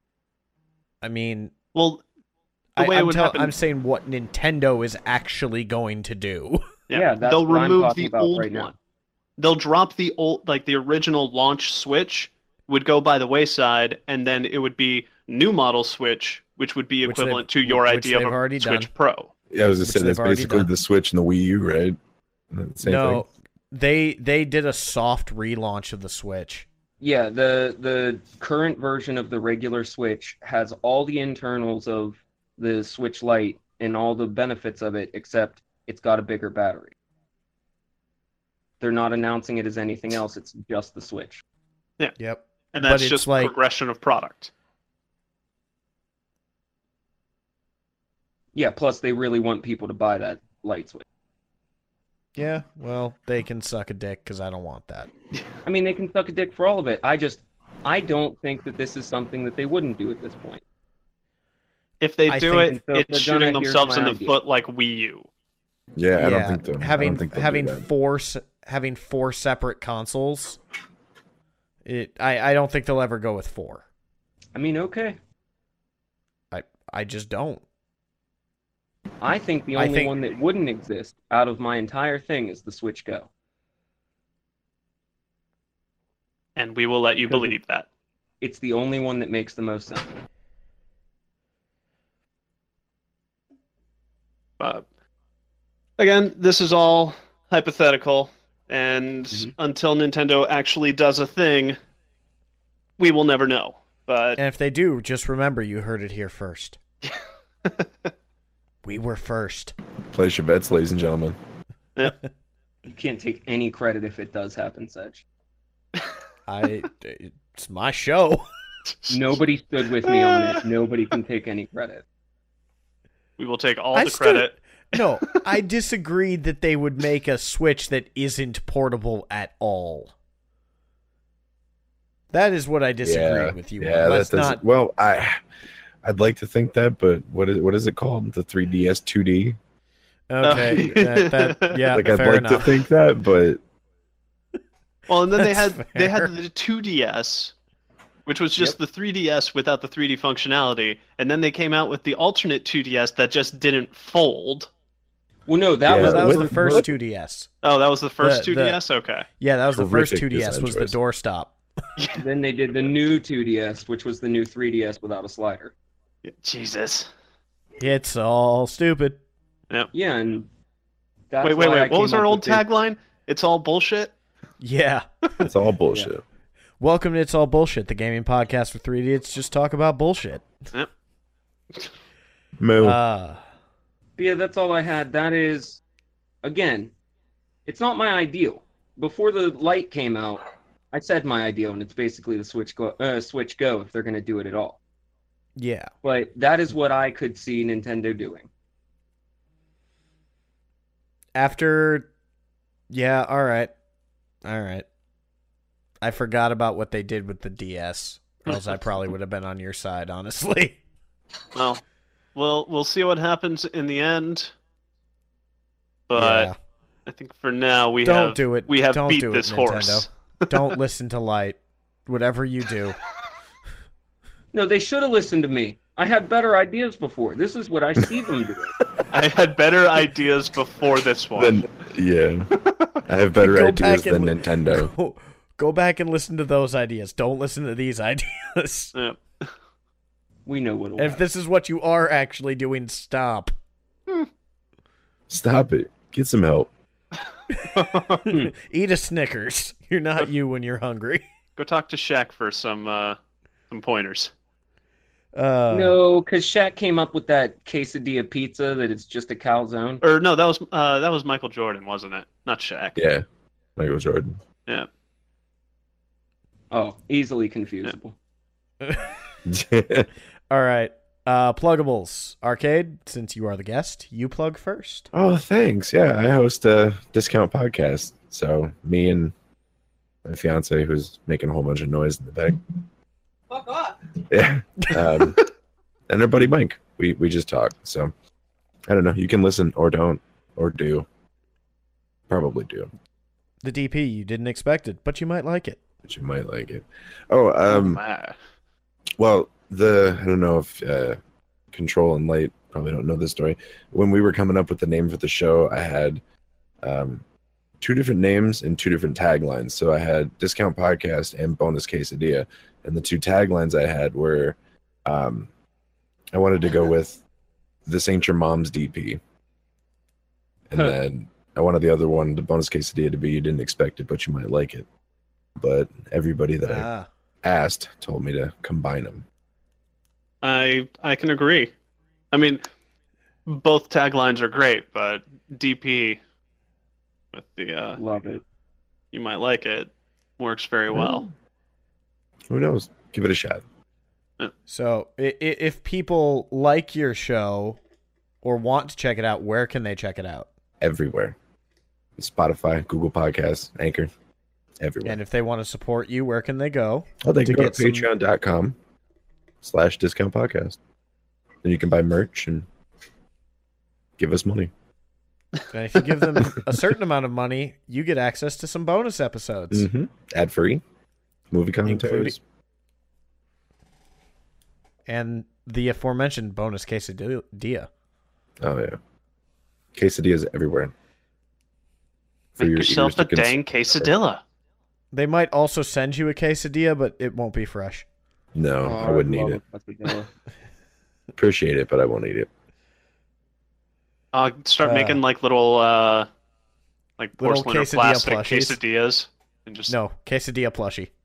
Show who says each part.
Speaker 1: I mean,
Speaker 2: Well, the
Speaker 1: I,
Speaker 2: way it
Speaker 1: am
Speaker 2: would
Speaker 1: tell-
Speaker 2: happen,
Speaker 1: I'm saying what Nintendo is actually going to do.
Speaker 2: yeah,
Speaker 3: yeah, that's
Speaker 2: they'll
Speaker 3: what I'm
Speaker 2: remove the
Speaker 3: about
Speaker 2: old
Speaker 3: right now.
Speaker 2: one. They'll drop the old, like the original launch Switch would go by the wayside, and then it would be new model Switch, which would be equivalent
Speaker 1: they've-
Speaker 2: to your idea of a Switch
Speaker 1: done.
Speaker 2: Pro.
Speaker 4: Yeah, I was
Speaker 1: Which
Speaker 4: just saying that's basically
Speaker 1: done.
Speaker 4: the Switch and the Wii U, right? Same
Speaker 1: no,
Speaker 4: thing.
Speaker 1: they they did a soft relaunch of the Switch.
Speaker 3: Yeah, the the current version of the regular Switch has all the internals of the Switch Lite and all the benefits of it, except it's got a bigger battery. They're not announcing it as anything else. It's just the Switch. Yeah.
Speaker 1: Yep.
Speaker 2: And that's
Speaker 1: it's
Speaker 2: just
Speaker 1: like-
Speaker 2: progression of product.
Speaker 3: Yeah. Plus, they really want people to buy that Lite Switch.
Speaker 1: Yeah. Well, they can suck a dick because I don't want that.
Speaker 3: I mean, they can suck a dick for all of it. I just, I don't think that this is something that they wouldn't do at this point.
Speaker 2: If they
Speaker 1: I
Speaker 2: do it,
Speaker 3: so.
Speaker 2: It's shooting themselves in the
Speaker 3: idea.
Speaker 2: foot like Wii U.
Speaker 4: Yeah, I don't think so. I
Speaker 1: Having
Speaker 4: don't think they'll
Speaker 1: having
Speaker 4: that.
Speaker 1: four having four separate consoles. It I I don't think they'll ever go with four.
Speaker 3: I mean, okay.
Speaker 1: I I just don't.
Speaker 3: I think the only
Speaker 1: think-
Speaker 3: one that wouldn't exist out of my entire thing is the Switch Go.
Speaker 2: And we will let you believe that.
Speaker 3: It's the only one that makes the most sense.
Speaker 2: But again, this is all hypothetical, and
Speaker 3: Mhm.
Speaker 2: until Nintendo actually does a thing, we will never know. But
Speaker 1: And if they do, just remember you heard it here first. we were first.
Speaker 4: Place your bets, ladies and gentlemen.
Speaker 3: You can't take any credit if it does happen, Sedge.
Speaker 1: I it's my show.
Speaker 3: Nobody stood with me on it. Nobody can take any credit.
Speaker 2: we will take all
Speaker 1: I
Speaker 2: the
Speaker 1: stood-
Speaker 2: credit.
Speaker 1: No, I disagreed that they would make a Switch that isn't portable at all. That is what I disagree
Speaker 4: yeah,
Speaker 1: with you.
Speaker 4: Yeah,
Speaker 1: on.
Speaker 4: that
Speaker 1: Let's not.
Speaker 4: Well, I, I'd like to think that, but what is what is it called? The 3DS 2D.
Speaker 1: Okay, that, that, yeah,
Speaker 4: like I'd
Speaker 1: fair
Speaker 4: like
Speaker 1: enough.
Speaker 4: to think that, but
Speaker 2: Well, and then they
Speaker 1: That's
Speaker 2: had they had the 2DS, which was just the 3DS without the 3D functionality, and then they came out with the alternate 2DS that just didn't fold.
Speaker 3: Well, no, that
Speaker 4: Yeah,
Speaker 3: was
Speaker 1: that was the first
Speaker 4: with-
Speaker 1: 2DS.
Speaker 2: Oh, that was the first
Speaker 1: The- the-
Speaker 2: 2DS. Okay.
Speaker 1: Yeah, that was the first 2DS.
Speaker 4: design
Speaker 1: Was the
Speaker 4: choice.
Speaker 1: doorstop.
Speaker 3: then they did the new 2DS, which was the new 3DS without a slider.
Speaker 2: Jesus.
Speaker 1: It's all stupid.
Speaker 3: Yeah, Yeah, and that's
Speaker 2: wait, wait, wait. What was our old
Speaker 3: with the-
Speaker 2: tagline? It's all bullshit.
Speaker 1: Yeah.
Speaker 4: It's all bullshit.
Speaker 1: Welcome to It's All Bullshit, the gaming podcast for three idiots. Just talk about bullshit.
Speaker 4: Moo.
Speaker 1: Uh,
Speaker 3: yeah, that's all I had. That is, again, it's not my ideal. Before the Lite came out, I said my ideal, and it's basically the Switch Go. Uh, Switch Go if they're going to do it at all.
Speaker 1: Yeah.
Speaker 3: But that is what I could see Nintendo doing.
Speaker 1: After, yeah, all right, all right. I forgot about what they did with the DS, or else I probably would have been on your side, honestly.
Speaker 2: Well, we'll we'll see what happens in the end. But
Speaker 1: Yeah.
Speaker 2: I think for now we
Speaker 1: Don't
Speaker 2: have
Speaker 1: do it.
Speaker 2: we have
Speaker 1: Don't
Speaker 2: beat
Speaker 1: do it,
Speaker 2: this
Speaker 1: Nintendo.
Speaker 2: horse.
Speaker 1: Don't listen to light. Whatever you do.
Speaker 3: No, they should have listened to me. I had better ideas before. This is what I see them doing.
Speaker 2: I had better ideas before this one.
Speaker 4: Then yeah, I have better
Speaker 1: Go
Speaker 4: ideas than
Speaker 1: li-
Speaker 4: Nintendo.
Speaker 1: Go, go back and listen to those ideas. Don't listen to these ideas.
Speaker 2: Yeah.
Speaker 3: We know what.
Speaker 1: And if this is what you are actually doing, stop.
Speaker 4: Stop it. Get some help.
Speaker 1: Eat a Snickers. You're not you when you're hungry.
Speaker 2: Go talk to Shaq for some uh, some pointers.
Speaker 1: Uh,
Speaker 3: no, because Shaq came up with that quesadilla pizza that it's just a calzone.
Speaker 2: Or no, that was uh, that was Michael Jordan, wasn't it? Not Shaq.
Speaker 4: Yeah, Michael Jordan.
Speaker 2: Yeah.
Speaker 3: Oh, easily confusable.
Speaker 1: All right. Uh, pluggables. Arcade, since you are the guest, you plug first.
Speaker 4: oh, thanks. Yeah, I host a discount podcast. So me and my fiance, who's making a whole bunch of noise in the back.
Speaker 3: Fuck off.
Speaker 4: Yeah. Um, and our buddy Mike. We we just talk. So I don't know. You can listen or don't or do. Probably do,
Speaker 1: The DP, you didn't expect it, but you might like it.
Speaker 4: but you might like it. Oh, um,
Speaker 2: Ah.
Speaker 4: Well, the I don't know if uh, Control and Light probably don't know this story. When we were coming up with the name for the show, I had um, two different names and two different taglines. So I had Discount Podcast and Bonus Quesadilla, and the two taglines I had were um, I wanted to go with "This Ain't Your Mom's DP," and
Speaker 3: Huh.
Speaker 4: then I wanted the other one, the Bonus Quesadilla, to be "You didn't expect it, but you might like it." But everybody that I
Speaker 1: Ah.
Speaker 4: asked told me to combine them.
Speaker 2: I I can agree. I mean, both taglines are great, but DP with the uh,
Speaker 3: Love it.
Speaker 2: you might like it works very well.
Speaker 4: Who knows? Give it a shot.
Speaker 1: So, if people like your show or want to check it out, where can they check it out?
Speaker 4: Everywhere. Spotify, Google Podcasts, Anchor, everywhere.
Speaker 1: And if they want to support you, where can they go?
Speaker 4: oh, they can go to
Speaker 1: some-
Speaker 4: patreon.com slash discount podcast. Then you can buy merch and give us money.
Speaker 1: And if you give them a certain amount of money, you get access to some bonus episodes.
Speaker 4: Mm-hmm. Ad free. Movie commentaries.
Speaker 1: And the aforementioned bonus quesadilla.
Speaker 4: Oh, yeah. Quesadillas everywhere. For
Speaker 2: Make
Speaker 4: your
Speaker 2: yourself
Speaker 4: ears
Speaker 2: a dang quesadilla.
Speaker 1: They might also send you a quesadilla, but it won't be fresh.
Speaker 4: No,
Speaker 3: Oh,
Speaker 4: I wouldn't
Speaker 3: love
Speaker 4: eat it.
Speaker 3: a.
Speaker 4: Appreciate it, but I won't eat it.
Speaker 2: Uh, start
Speaker 1: Uh,
Speaker 2: making like little uh, like
Speaker 1: Little
Speaker 2: porcelain or
Speaker 1: quesadilla
Speaker 2: plastic
Speaker 1: plushies.
Speaker 2: quesadillas and just
Speaker 1: No, quesadilla plushie.